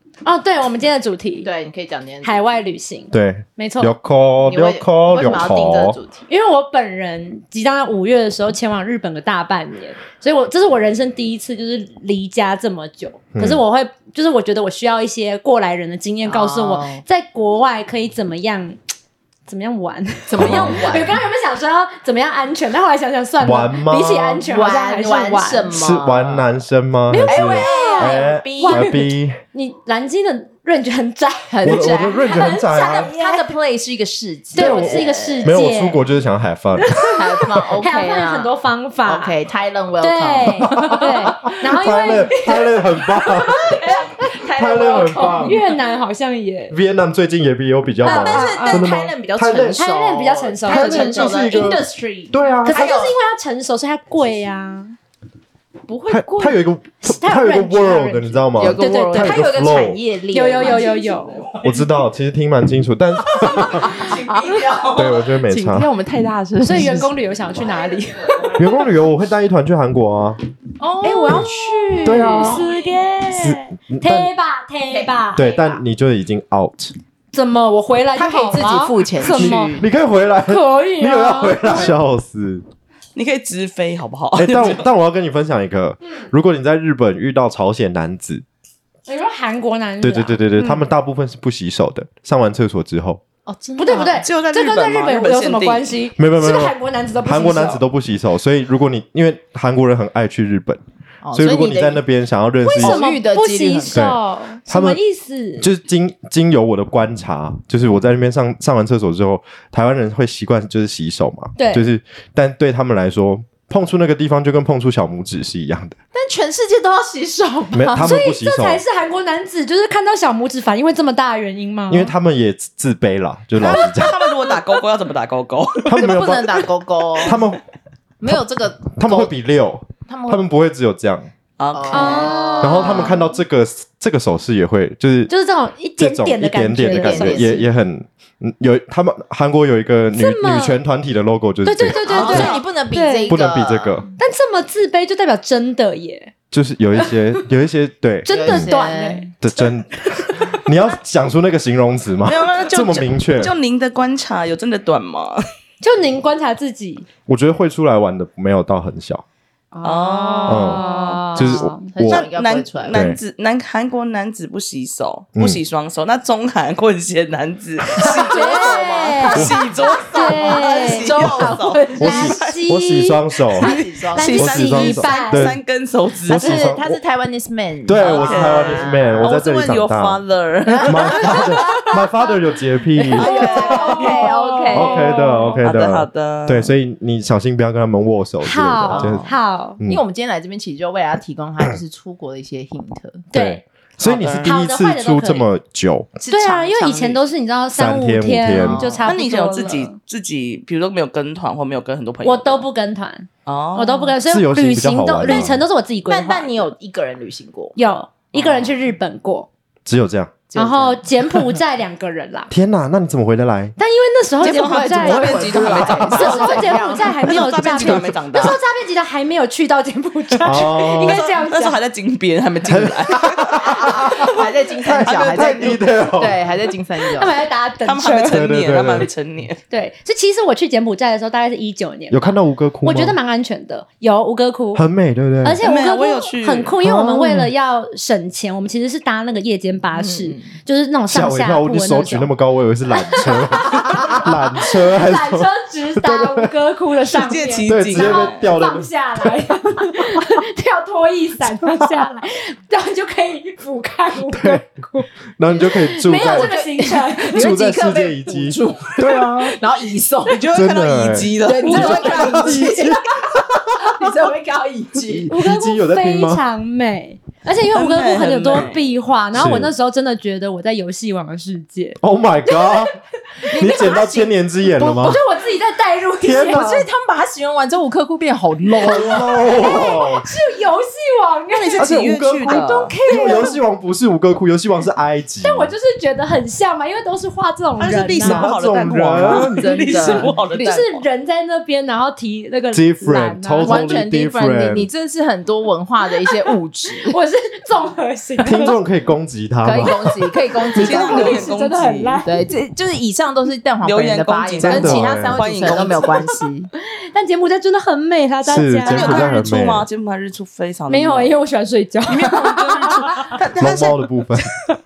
哦，对，我们今天的主题，，对，你可以讲点。海外旅行，对，没错，流口哦你为流口为流什么要定这个口主，题？因为我本人即将在五月的时候前往日本个大半年，所以我这是我人生第一次就是离家这么久。嗯可是我会，就是我觉得我需要一些过来人的经验，告诉我哦在国外可以怎么样。怎么样玩？ 怎么样我刚玩？刚有没有想说要怎么样安全？但后来想想算了，玩吗比起安全，好像还是玩玩什么？是玩男生吗？还是哎逼玩逼？你蓝鲸的 range 很窄，我很的我窄的。range 很窄啊，他的 play 是一个世界，对我是一个世界，没有我出国就是想要 have fun，还放 OK 还有啊，很多方法。 OK，Thailand 对 welcome，对，然后因泰勒 为泰勒很棒， 泰勒很棒。越南好像也 Vietnam 最近也比有比较忙，啊啊但是但真的吗 Thailand 比较泰勒成熟 Thailand 比较成熟很成泰勒就熟的是一个 industry，对啊，可是它就是因为它成熟，所以它贵呀、不会它它贵，有一个它它有一个有 range，它有 world， range 你知道吗？有个对对 world，对它它有有个一个 flow 产业链，有有有有有，我知道，其实听蛮清楚，但 对我觉得没请差不。要我们太大声，所以员工旅游想要去 哪里？员工旅游我会带一团去韩国啊，哦，哎，我要去，对啊是的，嗯但贴吧贴吧，对，但你就已经 out，怎么我回来就他可以好自己吗付钱怎么去，你可以回来，可以、啊，你有要回来，笑死！你可以直飞好不好？哎，但我但我要跟你分享一个，如果你在日本遇到朝鲜男子，你说韩国男人、啊？对对对，对对，他们大部分是不洗手的，上完厕所之后，哦，真的不对不对，只有在这日跟本在吗日本日本有什么限定关系？没有没有没有是不是韩国男子都不洗手韩国男子都不洗手，所以如果你因为韩国人很爱去日本，哦所以如果你你的在那边想要认识一为些什么遇的不几率洗很手？他什们么意思？就是经经由我的观察，就是我在那边上上完厕所之后，台湾人会习惯就是洗手嘛，对就是但对他们来说，碰触那个地方就跟碰触小拇指是一样的，但全世界都要洗手吧？没他们不洗这手，才是韩国男子，就是看到小拇指反应会这么大的原因吗？因为他们也自自卑啦，就老实 讲，他们如果打勾勾要怎么打勾 勾？他们没有不能办，打勾勾，他们没有这个，他们会比六，他他们们不会只有这样，啊，哦然后他们看到这个这个手势也会就是就是这种一这点种点一的感点觉点的感手觉，势也也很嗯有他们韩国有一个女这么女权团体的 logo 就是对这个，对对对哦所以对你，不能比对这个，不能比这个。但这么自卑就代表真的耶，就是有一 些有一些对真的短哎，的真，你要想出那个形容词吗没？有，那就这么明确，就您的观察有真的短吗？就您观察自己我觉得会出来玩的没有到很小，嗯哦，就是我很那少我哦应该不男会出来吧。男子男韩国男子不洗手，嗯不洗双手，那中韩混血男子洗左手吗？对洗左手 吗？对洗右手？我蓝洗溪我洗双手，他洗双蓝手，洗鲸我洗双洗一手半，对三根手指他。我洗是双他是 Taiwanese man，对好吧我是 Taiwanese man，我我在是这里问长 your 大。 father， My father my father 有洁 癖 OK OK， ，OK 的 OK 好的的好的，对，所以你小心不要跟他们握手之类的，好就是好，嗯因为我们今天来这边其实就为大家提供他就是出国的一些 hint，对。所以你是第一次出这么久，是对啊，常因为以前都是你知道三三五天五天就差不多了。那你以前有自己自己，比如说没有跟团或没有跟很多朋友，我都不跟团，哦，我都不跟，所以自由行旅比较好行玩都吗旅程都是我自己规划但的。但你有一个人旅 行过，有一个人去日本过，只哦有这样。。只有然这样后柬埔寨两个人啦 天哪，那你怎么回得来？但因为那时候柬埔怎寨么， 会集团还没长那大？时候柬埔寨还没 有诈骗诈集团没骗，长大那时，候诈骗集团还没有去到柬埔寨，哦 应该这样那时候还讲。在金边，还没进来，还在金三角，还在啊太低调，对，还在金三角他，们还在打他等们还没车，成对对对年，对他们还没 成年。 对，所以其实我去柬埔寨的时候大概是一九年有，看到吴哥窟吗？我觉得蛮安全的，有吴哥窟，很美，对不对？而且很美吴啊我有哥去窟很酷，因为我们为了要省钱，我们其实是搭那个夜间巴嗯士，就是那种吓上我一下跳！铺我的你那手举那种。么高，我以为是缆 车，缆 车还缆是什车么？直达吴哥窟的上世界面，奇对，直景接，被掉放了。下来， 跳脱衣伞放下来，这样就可以俯瞰五个窟。然后你就可以住没有这在个行程，住在世界遗迹。 对啊，然后移 送，你就会看真到的遗迹了。对，你才会看到遗迹，遗迹你才会看到遗 迹。吴哥遗迹有窟在听非吗？常美，而且因为吴哥窟很多壁画，然后我是那时候真的觉得我在游戏王的世界， Oh my god！你捡到千年之眼了我吗 觉得？我自自己再带入一些天哪我所以他们把它形容完之后，五科库变好 low 啊！哦，是游戏王哎、那你是 Oh 而且几月吴哥去窟的？因为游戏王不是吴哥窟，游戏王是埃及。但我就是觉得很像嘛，因为都是画这种他人、是啊，历史不好的蛋黄啊，哪种人历史不好的真的蛋就黄，是人在那边，然后提那个 Different，篮啊 totally 完全 different different，你你真是很多文化的一些物质， 我是综合型的。听众可以攻击他可以吗？啊攻击，可以攻击听蛋众黄留。历言史攻真的很击烂对，这就是以上都是蛋黄留本人言的攻发击言，真跟的其他欸三位欢主迎持人都攻没有击关系。但柬埔寨真的很美啦，大是家柬你有埔寨看日出很美吗？柬埔寨日出非常的没有啊，美因为我喜欢睡觉。但但猫是猫的部分，